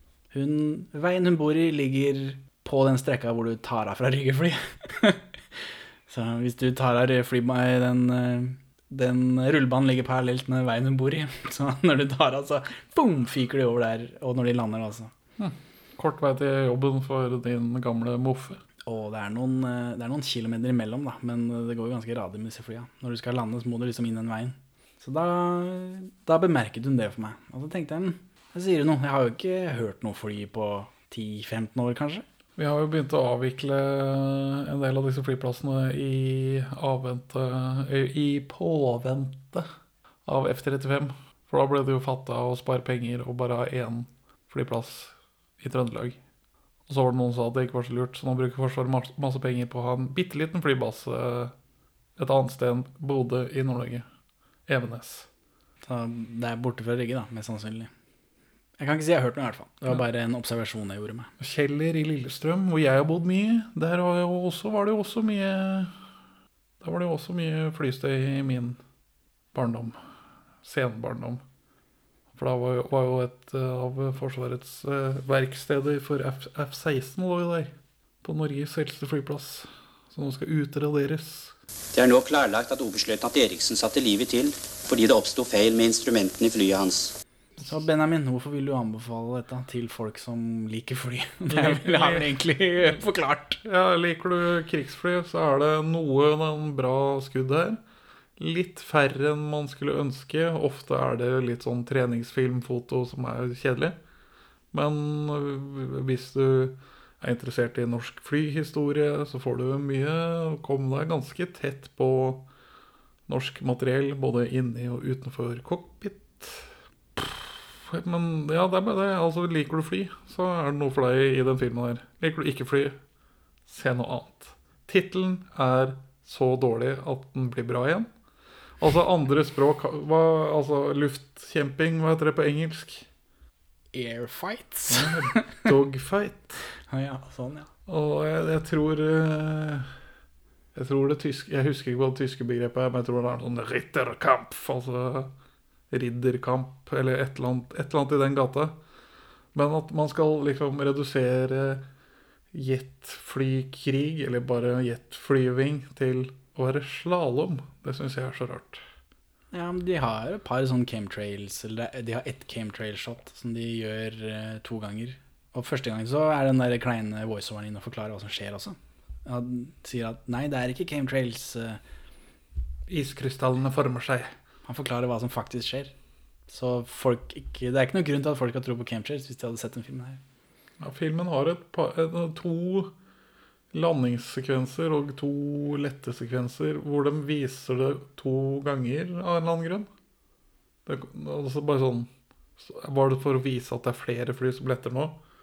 Hun, veien hun bor i, ligger på den strekka hvor du tar av fra Ryggefly. så hvis du tar av fly, den, eh, den rullebanen ligger parallelt med veien hun bor i. Så når du tar av, så boom, fyker de over der. Og når de lander, altså. Kort vei til jobben for din gamle moffe. Og det er, noen, eh, det er noen kilometer imellom, da, men det går jo ganske radig med disse flya. Når du skal lande, så må du liksom inn den veien. Så da, da bemerket hun det for meg. Og så tenkte jeg, jeg sier det noe, jeg har jo ikke hørt noe fly på 10-15 år, kanskje. Vi har jo begynt å avvikle en del av disse flyplassene i avvente I påvente av F-35. For da ble det jo fatta å spare penger og bare ha én flyplass i Trøndelag. Og så var det noen som sa at det ikke var så lurt, så nå bruker Forsvaret masse, penger på å ha en bitte liten flybase et annet sted enn Bodø i Nord-Norge. Evenes. Så det er borte fra Rygge, da, mest sannsynlig. Jeg kan ikke si jeg har hørt noe, i hvert fall. Det var bare en observasjon jeg gjorde meg. Kjeller i Lillestrøm, hvor jeg har bodd mye, der var, jo også, var det jo også mye Der var det jo også mye flystøy i min barndom. Senbarndom. For da var jo, var jo et eh, av Forsvarets eh, verksteder for F- F-16 lå jo der. På Norges eldste flyplass. Som nå skal utraderes. Det er nå klarlagt at oberstløytnant Eriksen satte livet til fordi det oppsto feil med instrumentene i flyet hans. Så Benjamin, hvorfor vil du anbefale dette til folk som liker fly? Det har vi egentlig forklart. Ja, liker du krigsfly, så er det noen bra skudd her. Litt færre enn man skulle ønske. Ofte er det litt sånn treningsfilmfoto som er kjedelig. Men øh, hvis du er interessert i norsk flyhistorie, så får du mye Kom deg ganske tett på norsk materiell, både inni og utenfor cockpit. Men ja, det er bare det. Altså, liker du fly, så er det noe for deg i den filmen her. Liker du ikke fly, se noe annet. Tittelen er så dårlig at den blir bra igjen. Altså andre språk hva, Altså luftkjemping, hva heter det på engelsk? Airfights. Dogfight. ja, sånn, ja. Og jeg, jeg tror eh, Jeg tror det tyske Jeg husker ikke hva det tyske begrepet er, men jeg tror det er sånn Ritterkampf. Altså ridderkamp, eller et eller, annet, et eller annet i den gata. Men at man skal liksom redusere jetflykrig, eller bare jetflyving, til å være slalåm, det syns jeg er så rart. Ja, men De har et par sånne camtrails, eller de har ett chemtrail-shot som de gjør eh, to ganger. Og første gang så er den der kleine voiceoveren inne og forklarer hva som skjer også. Han sier at nei, det er ikke chemtrails. eh, Iskrystallene former seg. Han forklarer hva som faktisk skjer. Så folk ikke, det er ikke noen grunn til at folk skal tro på chemtrails hvis de hadde sett den filmen her. Ja, filmen har et par, eh, to landingssekvenser og to lette sekvenser hvor de viser det to ganger av en eller annen grunn. Det, altså bare sånn Var det for å vise at det er flere fly som letter nå?